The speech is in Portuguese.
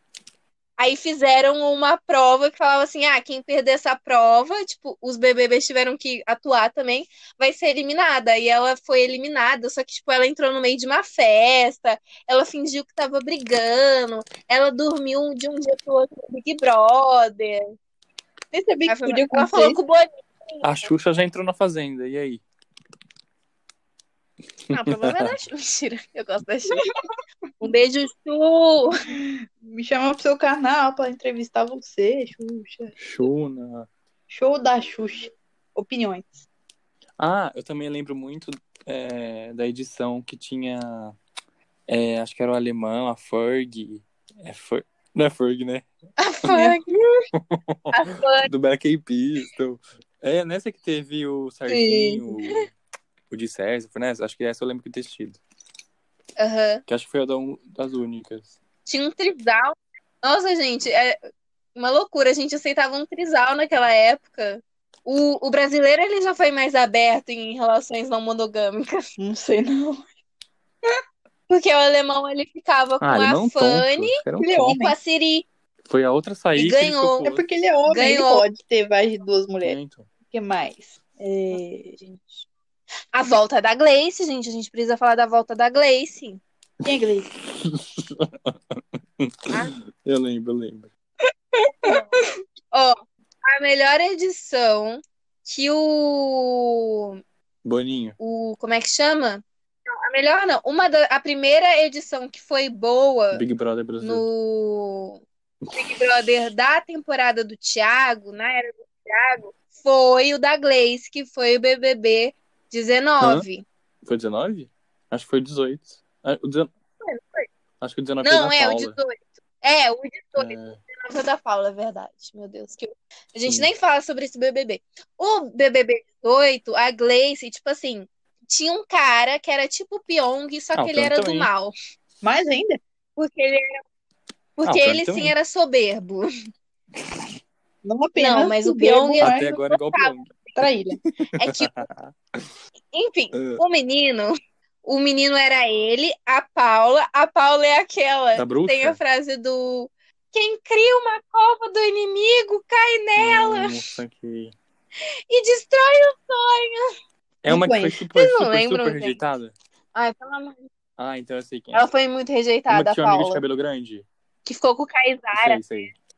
Aí fizeram uma prova que falava assim: ah, quem perder essa prova, tipo, os BBBs tiveram que atuar também, vai ser eliminada. E ela foi eliminada, só que, tipo, ela entrou no meio de uma festa, ela fingiu que tava brigando, ela dormiu de um dia pro outro no Big Brother. Nem sabia Ela que podia falou- ela falou acontecer. com o Boninho. A Xuxa já entrou na Fazenda, e aí? Ah, o problema é da Xuxa. Mentira, eu gosto da Xuxa. Um beijo, Chu! Me chama pro seu canal pra entrevistar você, Xuxa. Xuna. Show da Xuxa. Opiniões. Ah, eu também lembro muito é, da edição que tinha. é, acho que era o alemão, a Ferg. É Fer- Não é Ferg, né? A funk! A funk! Do Black Eyed Pistol. É nessa que teve o Sarginho, o, o de César, foi nessa? Acho que essa eu lembro que ter tido. Aham. Que acho que foi a da um- das únicas. Tinha um trisal. Nossa, gente, é uma loucura. A gente aceitava um trisal naquela época. O, o brasileiro ele já foi mais aberto em relações não monogâmicas. Não sei não. Porque o alemão ele ficava com Ah, ele a não Fanny ele é e com a Siri. um Foi a outra saída. E que ele ganhou. ficou É com porque ele é homem, Ganhou. ele pode ter mais de duas mulheres. outro. Então, O que mais? É, gente. A volta da Gleice, gente. A gente precisa falar da volta da Gleice. Quem é Gleice? Eu lembro, eu lembro. Ó, a melhor edição que o. Boninho. o como é que chama? Não, a melhor não. Uma da, a primeira edição que foi boa. Big Brother Brasil. no Big Brother da temporada do Thiago, na era do Thiago, foi o da Gleice, que foi o BBB 19. Foi 19? Acho que foi 18. Ah, o 19... Acho que o 19 Não, foi da é Paula. o 18. É, o 18 É, foi da Paula, é verdade. Meu Deus, que a gente Sim. nem fala sobre esse BBB. O BBB 18, a Gleice, tipo assim, tinha um cara que era tipo Pyong, só que Ah, o ele Pyong era do também. mal. Mais ainda. Porque ele era. Porque Ah, o Pyong ele sim também. era soberbo. Não apenas Não, mas o bebo, Pyong- mas Até agora é igual o Pyong. traíra. É que, enfim, É. o menino, o menino era ele, a Paula. A Paula é aquela. Da bruxa? Tem a frase do quem cria uma cova do inimigo cai nela Nossa, que... e destrói. É uma que foi Vocês super, não super, lembram, super gente? rejeitada? Ai, pelo amor de Deus. Ah, então eu sei quem é. Ela foi muito uma rejeitada, que a tinha um amigo de Paula, cabelo grande? que ficou com o Kaysara. Sei, sei.